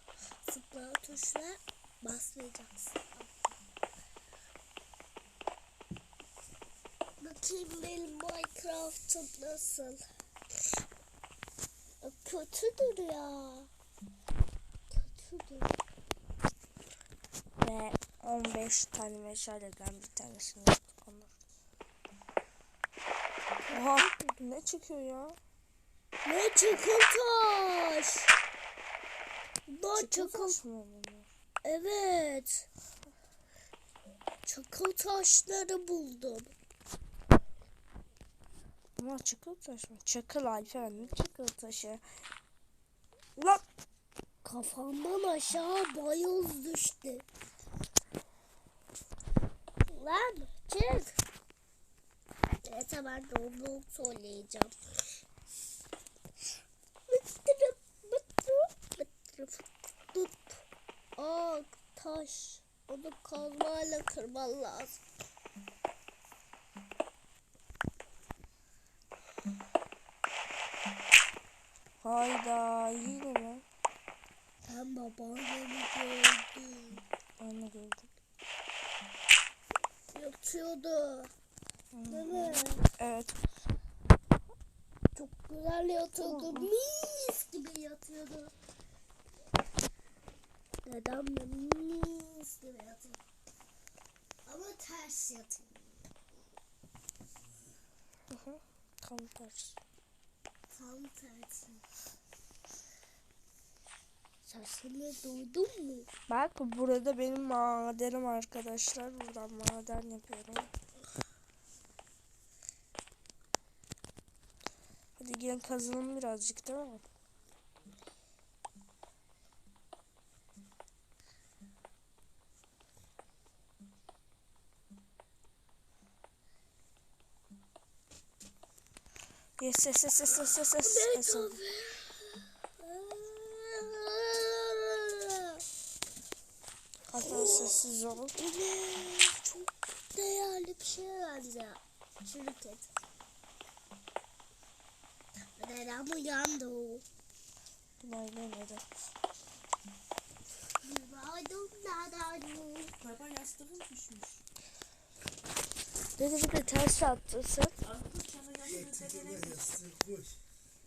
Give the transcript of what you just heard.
Zıpla tuşla basmayacaksın. Bakayım benim Minecraft'ım nasıl? Kötüdür ya. Kötüdür. Ve 15 tane meşaleden bir tanesini onlar. Oha ne çıkıyor ya? Ne taş? Çıkıyor taş mı bunlar? Evet. Çakıl taşları buldum. Ama çakıl taş mı? Çakıl Alper ne çakıl taşı? Lan Kafamdan aşağı bayoz düştü. Lan çık. Neyse ben Roblox oynayacağım. Mıttırıp mıttırıp mıttırıp. Aa taş. Onu kazmayla kırman lazım. hayda iyi mi? Ben babaannemi gördüm. Ben de gördüm. Yatıyordu. Değil mi? Evet. Çok güzel yatıyordu. Mis gibi yatıyordu. Dedem de mis gibi yatıyordu. Ama ters yatıyor. Tam tersi. Tam tersi. Sesini duydun mu? Bak burada benim madenim arkadaşlar. Buradan maden yapıyorum. Hadi gelin kazalım birazcık değil mi? Yes yes yes yes yes yes yes. Yes. Hatta sessiz olun. Çok değerli bir şey bence. Çürük et. Dedem uyandı. Günaydın neden? Günaydın dedem. Baba yastığın düşmüş. Dede bir de ters attın sen.